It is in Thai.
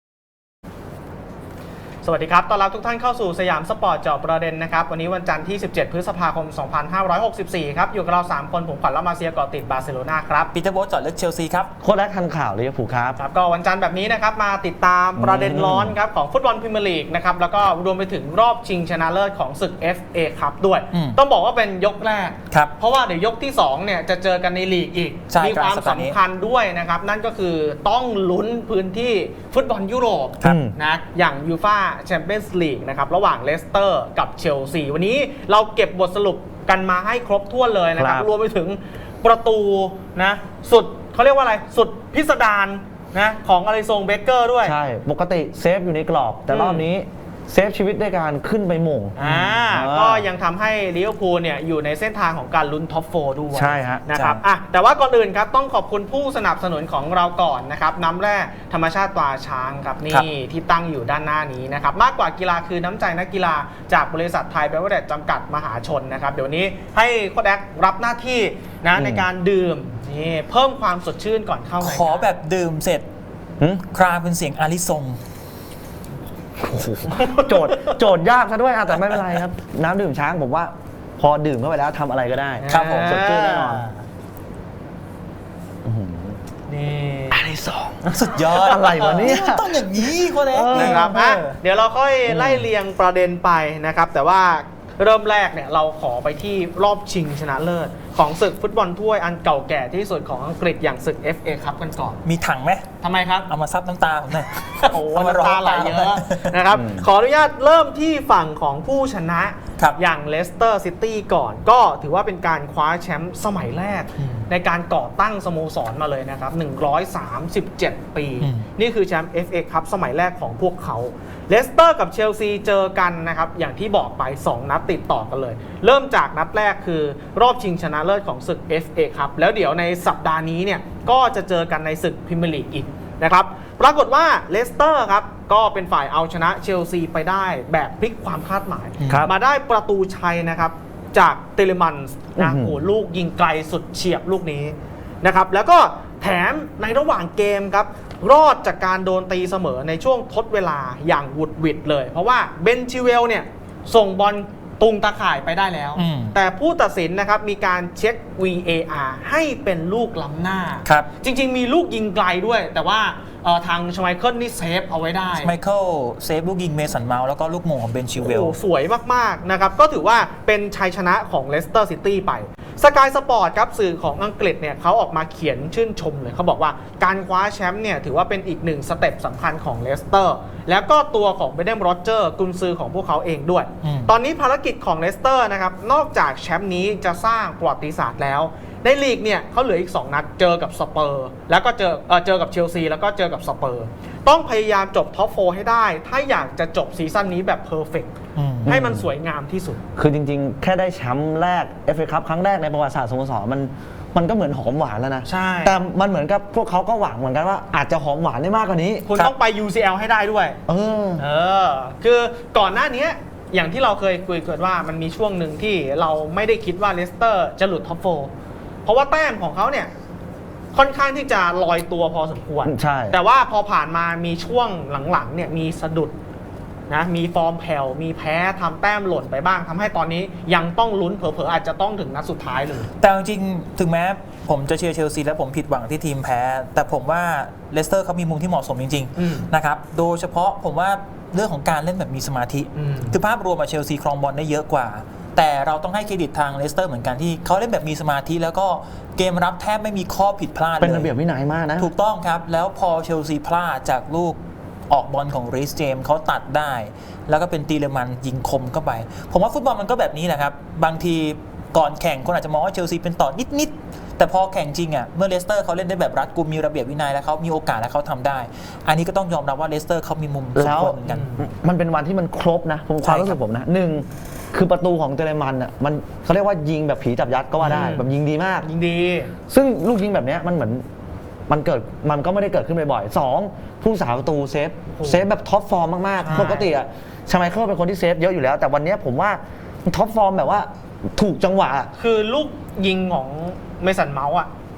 วัสดีครับ ต้อนรับทุกท่านเข้าสู่สยามสปอร์ตเจาะประเด็นนะครับ วันนี้วันจันทร์ที่ 17 พฤษภาคม 2564 ครับ อยู่กับเรา 3 คน ผมขวัญละมาเซียเกาะติดบาร์เซโลนาครับ ปีเตอร์โบ๊ทจอดลึกเชลซีครับ โคตรแรกทันข่าวเลยครับผูครับ ครับ ก็วันจันทร์แบบนี้นะครับ มาติดตามประเด็นร้อนครับ ของฟุตบอลพรีเมียร์ลีกนะครับ แล้วก็รวมไปถึงรอบชิงชนะเลิศของศึก FA ครับด้วยอืมต้องบอกว่าเป็นยกแรกครับเพราะว่าเดี๋ยวยกที่2เนี่ยจะเจอกันในลีกอีกใช่มีความกลางสัปดาห์นี้สำคัญด้วยนะครับ นั่นก็คือต้องลุ้นพื้นที่ฟุตบอลยุโรปครับนะ อย่างยูฟาแชมเปี้ยนส์ลีกนะครับระหว่างเลสเตอร์กับเชลซีวันนี้เราเก็บบทสรุปกันมาให้ครบถ้วนเลยนะครับครับ รวมไปถึงประตูนะสุดเขาเรียกว่าอะไรสุดพิสดารนะของอลิซงเบเกอร์ด้วย ใช่ ปกติเซฟอยู่ในกรอบ แต่อืมรอบนี้ เซฟชีวิตด้วยการขึ้นไปหม่งอ่าอ่าก็ยังทำให้ลิเวอร์พูลเนี่ยอยู่ในเส้นทางของการลุ้นท็อปโฟด้วยใช่ฮะ นะครับใช่อะแต่ว่าก่อนอื่นครับต้องขอบคุณผู้สนับสนุนของเราก่อนนะครับน้ำแร่ธรรมชาติตราช้างครับนี่ที่ตั้งอยู่ด้านหน้านี้นะครับมากกว่ากีฬาคือน้ำใจนักกีฬาจากบริษัทไทยเบเวอร์เดจจำกัดมหาชนนะครับเดี๋ยวนี้ให้โค้ดแอครับหน้าที่นะอืมในการดื่มนี่เพิ่มความสดชื่นก่อนเข้ารายขอการแบบดื่มเสร็จ หึ ครางเป็นเสียงอาริซง โจทย์โจทย์ยากซะด้วยอะแต่ไม่เป็นไรครับ น้ำดื่มช้างผมว่า พอดื่มเข้าไปแล้วทำอะไรก็ได้ครับผมสดชื่นแน่นอนนี่อะไรสอง สุดยอดอะไรวะเนี่ย ต้องอย่างนี้คนเล็กเออนะครับอะเดี๋ยวเราค่อยไล่เรียงประเด็นไปนะครับ แต่ว่าเริ่มแรกเนี่ยเราขอไปที่รอบชิงชนะเลิศของศึกฟุตบอลถ้วยอันเก่าแก่ที่สุดของอังกฤษอย่างศึก FA ครับกันก่อนมีถังไหมทำไมครับ เอามาซับน้ำตาผมหน่อยโอ้โหเอามาน้ำตาไหลเยอะนะครับอืมขออนุญาตเริ่มที่ฝั่งของผู้ชนะ ครับอย่างเลสเตอร์ซิตี้ก่อน ก็ถือว่าเป็นการคว้าแชมป์สมัยแรกอืมในการก่อตั้งสโมสรมาเลยนะครับ 137 ปีอืมนี่คือแชมป์ FA ครับสมัยแรกของพวกเขาเลสเตอร์กับเชลซีเจอกันนะครับ อย่างที่บอกไป 2 นัดติดต่อกันเลย เริ่มจากนัดแรกคือรอบชิงชนะเลิศของศึก FA ครับแล้วเดี๋ยวในสัปดาห์นี้เนี่ยก็จะเจอกันในศึกพรีเมียร์ลีกอีก นะครับ ปรากฏว่าเลสเตอร์ครับ ก็เป็นฝ่ายเอาชนะเชลซีไปได้แบบพลิกความคาดหมาย ครับมาได้ประตูชัยนะครับ จากเตเลมันส์นะอื้อหือ โอ้โหลูกยิงไกลสุดเฉียบลูกนี้นะครับ แล้วก็แถมในระหว่างเกมครับ รอดจากการโดนตีเสมอในช่วงทดเวลาอย่างหวุดหวิดเลย เพราะว่าเบนชิเวลเนี่ยส่งบอล ตุงตาข่ายไปได้แล้ว อืมแต่ผู้ตัดสินนะครับมีการเช็ค VAR ให้เป็นลูกล้ำหน้า ครับ จริง ๆ มีลูกยิงไกลด้วย แต่ว่าเอ่อทางชไมเคิลนี่เซฟเอาไว้ได้ไมเคิลเซฟลูกยิงเมสันเมาส์แล้วก็ลูกโมงของเบนชิวเวล โอ้โหสวยมากๆนะครับ ก็ถือว่าเป็นชัยชนะของเลสเตอร์ซิตี้ไปสกายสปอร์ตครับสื่อของอังกฤษเนี่ยเขาออกมาเขียนชื่นชมเลยเขาบอกว่าการคว้าแชมป์เนี่ยถือว่าเป็นอีกหนึ่งสเต็ปสำคัญของเลสเตอร์แล้วก็ตัวของเบเดมโรเจอร์กุนซือของพวกเขาเองด้วยอืมตอนนี้ภารกิจของเลสเตอร์นะครับนอกจากแชมป์นี้จะสร้างประวัติศาสตร์แล้ว ในลีกเนี่ยเขาเหลืออีก 2 นัดเจอกับสเปอร์ แล้วก็เจอเอ่อเจอกับเชลซี แล้วก็เจอกับสเปอร์ ต้องพยายามจบท็อปโฟให้ได้ ถ้าอยากจะจบซีซั่นนี้แบบเพอร์เฟกอืมให้มันสวยงามที่สุด คือจริงๆ แค่ได้แชมป์แรก FA คัพครั้งแรกในประวัติศาสตร์สโมสรมันมันก็เหมือนหอมหวานแล้วนะ ใช่ แต่มันเหมือนกับพวกเขาก็หวังเหมือนกันว่าอาจจะหอมหวานได้มากกว่านี้ คุณครับต้องไป UCL ให้ได้ด้วย เออ เออ คือก่อนหน้านี้อย่างที่เราเคยคุยกันว่ามันมีช่วงหนึ่งที่เราไม่ได้คิดว่าเลสเตอร์จะหลุดท็อปโฟเพ ราะว่าแต้มของเขาเนี่ยค่อนข้างที่จะลอยตัวพอสมควร ใช่ แต่ว่าพอผ่านมามีช่วงหลังๆเนี่ยมีสะดุดนะมีฟอร์มแผ่วมีแพ้ทำแต้มหล่นไปบ้างทำให้ตอนนี้ยังต้องลุ้นเผลอๆอาจจะต้องถึงนัดสุดท้ายเลย แต่จริงๆถึงแม้ผมจะเชียร์เชลซีแล้วผมผิดหวังที่ทีมแพ้ แต่ผมว่าเลสเตอร์เขามีมุมที่เหมาะสมจริงอืมๆนะครับโดยเฉพาะผมว่าเรื่องของการเล่นแบบมีสมาธิอืมคือภาพรวมอะเชลซีครองบอลได้เยอะกว่า แต่เราต้องให้เครดิตทางเลสเตอร์เหมือนกันที่เขาเล่นแบบมีสมาธิ แล้วก็เกมรับแทบไม่มีข้อผิดพลาดเลยเป็นระเบียบวินัยมากนะ ถูกต้องครับ แล้วพอเชลซีพลาดจากลูกออกบอลของรีสเจมเขาตัดได้ แล้วก็เป็นตีเลมันยิงคมเข้าไป ผมว่าฟุตบอลมันก็แบบนี้แหละครับ บางทีก่อนแข่งคนอาจจะมองว่าเชลซีเป็นต่อนิดๆแต่พอแข่งจริงอะเมื่อเลสเตอร์เขาเล่นได้แบบรัดกุมมีระเบียบวินัยแล้วเขามีโอกาสและเขาทำได้ อันนี้ก็ต้องยอมรับว่าเลสเตอร์เขามีมุมสมแล้วควรเหมือนกัน มันเป็นวันที่มันครบนะผมความใช่ครับรู้สึกผมนะหนึ่ง คือประตูของเตเลมันอะมันเขาเรียกว่ายิงแบบผีจับยัดก็ว่าได้อืมแบบยิงดีมาก ยิงดี ซึ่งลูกยิงแบบเนี้ยมันเหมือนมันเกิดมันก็ไม่ได้เกิดขึ้นบ่อยๆสองผู้สาประตูเซฟโอ้เซฟแบบท็อปฟอร์มมากใช่ๆปกติอะชาไมเคิลเป็นคนที่เซฟเยอะอยู่แล้ว แต่วันเนี้ยผมว่าท็อปฟอร์มแบบว่าถูกจังหวะ คือลูกยิงของเมสันเมาส์อะ